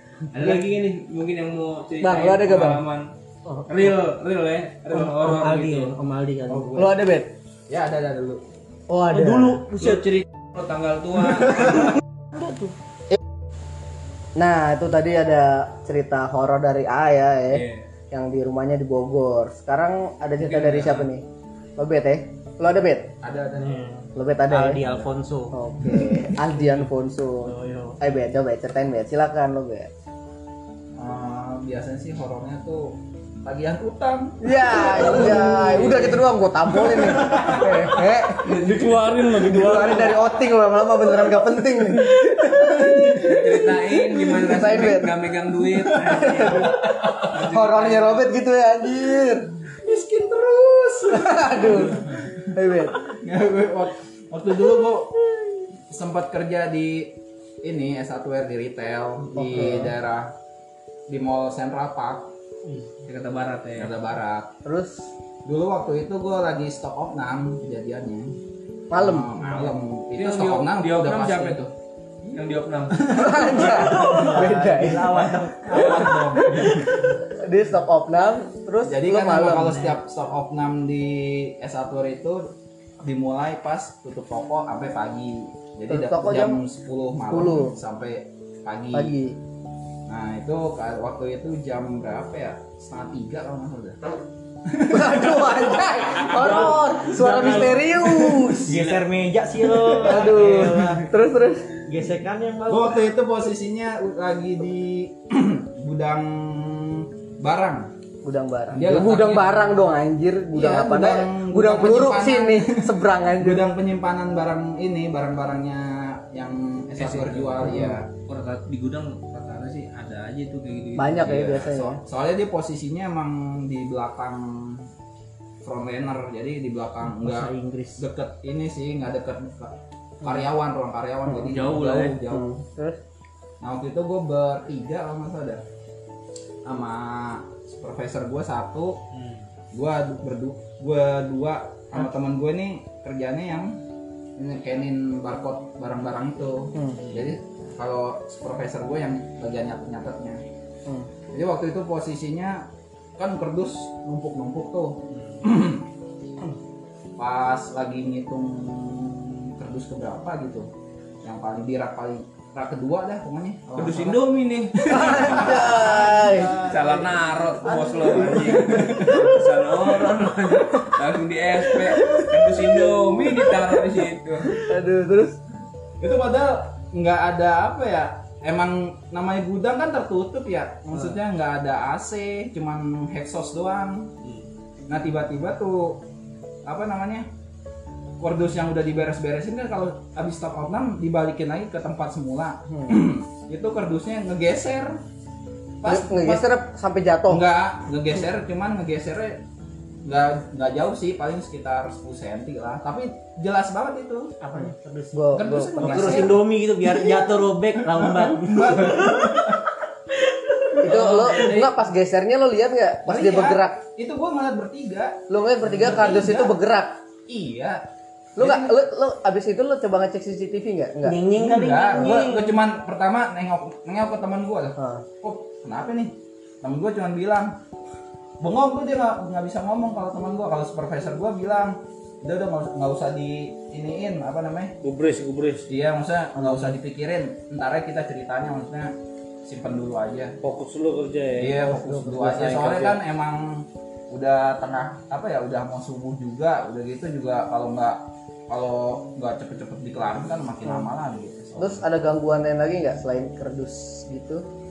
ada lagi nih mungkin yang mau ceritain Bang, lo ada gak, Bang? Oh. pengalaman real real ya real Om horror Aldi gitu ya, Om Aldi kali. Lo ada bet? Ya, ada ada dulu. Oh ada. dulu Lo cerita lo tanggal tua Nah itu tadi ada cerita horor dari A ya, ya. Iya. yang di rumahnya di Bogor. Sekarang ada cerita dari siapa nih? Lo bet ya? Lo ada bet? Ada ada. Lo bet ada Aldi ya? Alfonso. Oke, Aldi Alfonso. Yo, yo. Eh bet, coba Bet. ceritain bet. Silakan lo bet. Ah, biasanya sih horornya tuh tagihan utang. Ya, ya, udah gitu doang gue tampolin nih. Hehe. Dikeluarin loh, dikeluarin. Keluarin dari outing lama-lama beneran gak penting nih. ceritain gimana Ceritain, rasanya Bet. nggak megang duit Horornya Robert gitu ya, anjir. Miskin terus. Aduh. Eh, Hey, Bet. Nggak, gue wak- waktu dulu gue sempat kerja di ini S1R di retail di daerah di Mall Central Park Jakarta Barat ya Jakarta Barat. Terus Dulu waktu itu gue lagi stok opnam kejadiannya. malam. Oh, malam. Ini Itu yang stok di- opnam di udah opnam pasti siapa itu. tuh? yang di opnam Anjay. Beda ya. Dia stop opnam, terus Jadi lu kan emang malam. kalau setiap stok opnam di S1 itu dimulai pas tutup toko sampai pagi. Jadi Tutup da- toko jam, jam 10 malam 10. sampai pagi. pagi. Nah itu ka- waktu itu jam berapa ya? Setengah tiga kalau nggak salah. Aduh, anjay. Horor, suara misterius. Geser meja sih lo. Iya, Aduh. Terus terus. Gesekan yang Gue mau. waktu itu posisinya lagi di gudang barang. Gudang barang. Dia Ya, letaknya- gudang barang dong anjir, gudang Iya, apa dah? gudang- Gudang gudang peluru penyimpanan. sini, seberang anjir. Gudang penyimpanan barang ini, barang-barangnya yang S1 jual ya. iya. Orang rata- di gudang rata-rata sih ada aja tuh kayak gitu Banyak ya Iya, biasanya. so- soalnya dia posisinya emang di belakang frontliner, jadi di belakang enggak Bahasa Inggris. deket ini sih, nggak deket ka- karyawan, ruang karyawan jadi Jauh lah ya. jauh. Hmm, Terus Nah waktu itu gue bertiga kalau nggak salah dah. sama supervisor gue satu, gue berdu, gue dua sama teman gue nih kerjanya yang nyekenin barcode barang-barang itu. Jadi kalau supervisor gue yang bagian nyatet-nyatetnya. Hmm. Jadi waktu itu posisinya kan kerdus numpuk-numpuk tuh. Pas lagi ngitung kerdus keberapa gitu. Yang paling di rak paling tak kedua dah pokoknya Kalau Kedus nggak salah. Indomie nih. Anjay. Salah narok tuh bos lo anjing. Salah orang anjing. langsung di SP. Kedus Indomie ditaruh di situ. Aduh, terus itu padahal nggak ada apa ya emang namanya gudang kan tertutup ya maksudnya nggak ada AC cuman hexos doang nah tiba-tiba tuh apa namanya kordus yang udah diberes-beresin kan kalau abis top outnam dibalikin lagi ke tempat semula itu kardusnya ngegeser pas pas- ngegeser sampai jatuh. enggak ngegeser cuman ngegesernya nggak nggak jauh sih paling sekitar 10 cm lah tapi jelas banget itu Apa nih? Terus Gua, gua, kardusnya gua- terus ngegeser. Indomie gitu biar jatuh robek lambat. itu lo enggak pas gesernya lo lihat nggak pas dia Iya, bergerak itu gua ngeliat bertiga lo ngeliat bertiga kardus itu bergerak iya lo nggak lo lo abis itu lo coba ngecek CCTV nggak nggak Iya. Nying-nying kali enggak gua, nying. gua cuman pertama nengok nengok ke teman gua lah Hah. oh kenapa nih temen gua cuman bilang bengong tuh dia nggak nggak bisa ngomong kalau teman gua kalau supervisor gua bilang udah udah nggak usah- nggak usah di iniin apa namanya Gubris, gubris. Iya, maksudnya nggak usah dipikirin. Ntar aja kita ceritanya, maksudnya simpen dulu aja. Fokus dulu kerja ya. Iya, fokus dulu aja. selesai Soalnya kerja. kan emang udah tengah apa ya, udah mau subuh juga. Udah gitu juga kalau nggak kalau nggak cepet-cepet dikelarin kan makin Hmm. lama lagi. Soalnya terus ada gangguan lain lagi nggak selain kerdus gitu